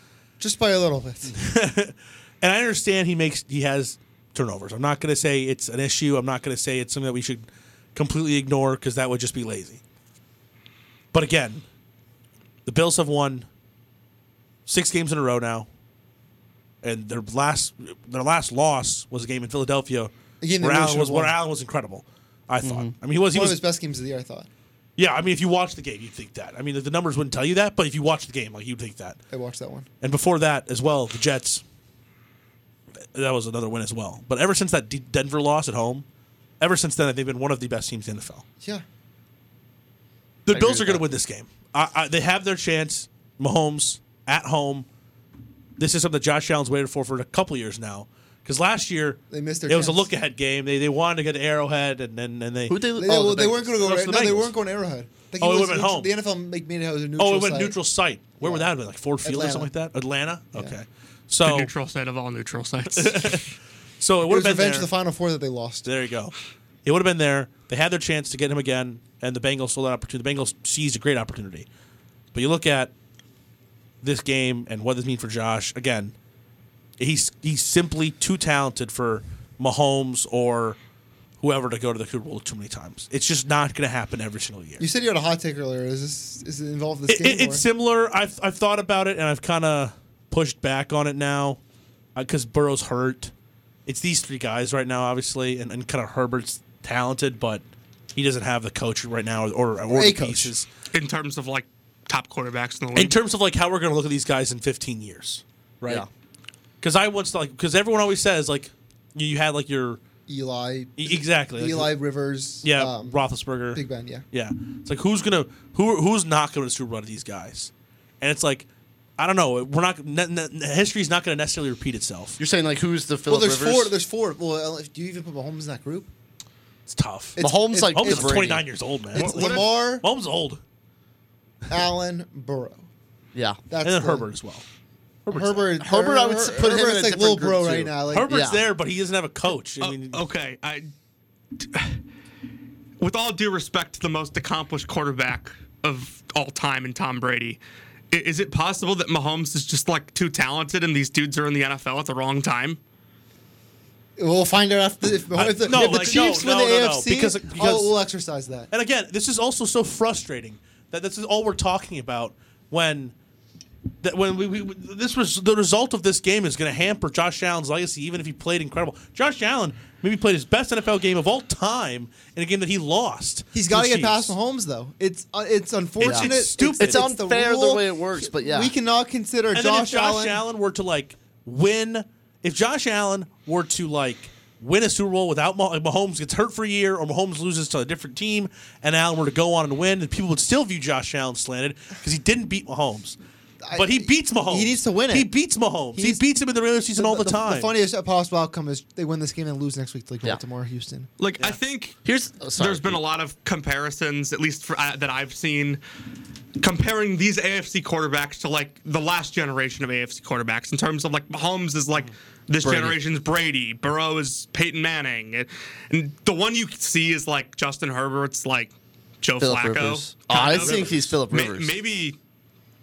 Just by a little bit. and I understand he makes he has turnovers. I'm not going to say it's an issue. I'm not going to say it's something that we should completely ignore because that would just be lazy. But again, the Bills have won six games in a row now, and their last their last loss was a game in Philadelphia Again, where they Allen should've was where won. Allen was incredible. I thought. I mean, he was Mm-hmm. he One of was his best games of the year, I thought. yeah. I mean, if you watch the game, you'd think that. I mean, the, the numbers wouldn't tell you that, but if you watch the game, like you'd think that. I watched that one. And before that as well, the Jets. That was another win as well. But ever since that D- Denver loss at home, ever since then, they've been one of the best teams in the NFL. Yeah. The I Bills agree are with going to that. win this game. I, I, they have their chance. Mahomes at home. This is something that Josh Allen's waited for for a couple years now. Because last year They missed their It was a chance. look ahead game. They they wanted to get Arrowhead and then and they Who they? They, oh, well, the they weren't Bengals. going to go. No, Right, so no, the they Bengals. weren't going to Arrowhead. I think Oh, it was would've been neutral- home. The NFL make- made it as a neutral. oh it went site. neutral site. Where would that Yeah. have been? Like Ford Field or Atlanta. something like that. Atlanta. Okay, The Oh. so neutral site of all neutral sites. so it It would have was been revenge there. for the Final Four that they lost. There you go. It would have been there. They had their chance to get him again, and the Bengals sold that opportunity. The Bengals seized a great opportunity. But you look at this game and what this means for Josh. Again, he's he's simply too talented for Mahomes or whoever to go to the Super Bowl too many times. It's just not going to happen every single year. You said you had a hot take earlier. Is this is it involved this It- game? it- it's or? similar. I've I've thought about it and I've kind of pushed back on it now because Burrow's hurt. It's these three guys right now, obviously, and, and kind of Herbert's talented, but he doesn't have the coach right now or or A the coach. pieces in terms of like top quarterbacks in the league. in terms of like how we're going to look at these guys in 15 years, right? Yeah. Because I once like because everyone always says like you, you had like your Eli. e- exactly like, Eli Rivers. yeah um, Roethlisberger Big Ben. Yeah. Yeah. It's like who's gonna who who's not going to Super Bowl out of these guys? And it's like I don't know. We're not ne- ne- history's not going to necessarily repeat itself. You're saying like who's the Well, Philip there's Rivers? four. There's four. Well, uh, do you even put Mahomes in that group? It's tough. It's- Mahomes it's- like Mahomes it's is Brady. 29 years old, man. It's What- what- Lamar, Mahomes is old, Allen, Burrow. yeah. That's and then the- Herbert as well. Herbert's Herbert. Herbert, I would s- put him Herbert's in a like different little group, bro too. right now. there. Like, Herbert's yeah. there, but he doesn't have a coach. I Oh, mean, okay, I. With all due respect to the most accomplished quarterback of all time, in Tom Brady, i- is it possible that Mahomes is just like too talented and these dudes are in the NFL at the wrong time? We'll find out after if, I- if the, no, if the like, Chiefs no, win the no, no, no, AFC. because- I'll- because- oh, we'll exercise that. And again, this is also so frustrating that this is all we're talking about when that when we, we this was the result of this game is going to hamper Josh Allen's legacy, even if he played incredible. Josh Allen maybe played his best NFL game of all time in a game that he lost. He's to got the to get past Chiefs. Mahomes though. It's uh, it's unfortunate. It's stupid. It's, It's on unfair the rule. way it works, but yeah. we cannot consider And then if Josh, Josh Allen. Allen, were to like win, if Josh Allen were to like win a Super Bowl without Mah- Mahomes gets hurt for a year or Mahomes loses to a different team and Allen were to go on and win, and people would still view Josh Allen slanted because he didn't beat Mahomes. I- But he beats Mahomes. He needs to win it. He beats Mahomes. He He, needs- beats him in the regular season all the, time. The funniest possible outcome is they win this game and lose next week to like Yeah. Baltimore, or Houston. Like, I think Here's oh, sorry. there's been a lot of comparisons, at least for, uh, that I've seen, comparing these AFC quarterbacks to like the last generation of AFC quarterbacks in terms of like Mahomes is like this Brady. generation's Brady, Burrow is Peyton Manning, and, and the one you see is like Justin Herbert's like Joe Philip Flacco. Rivers. kind Oh, I of. think he's Philip Ma- Rivers. maybe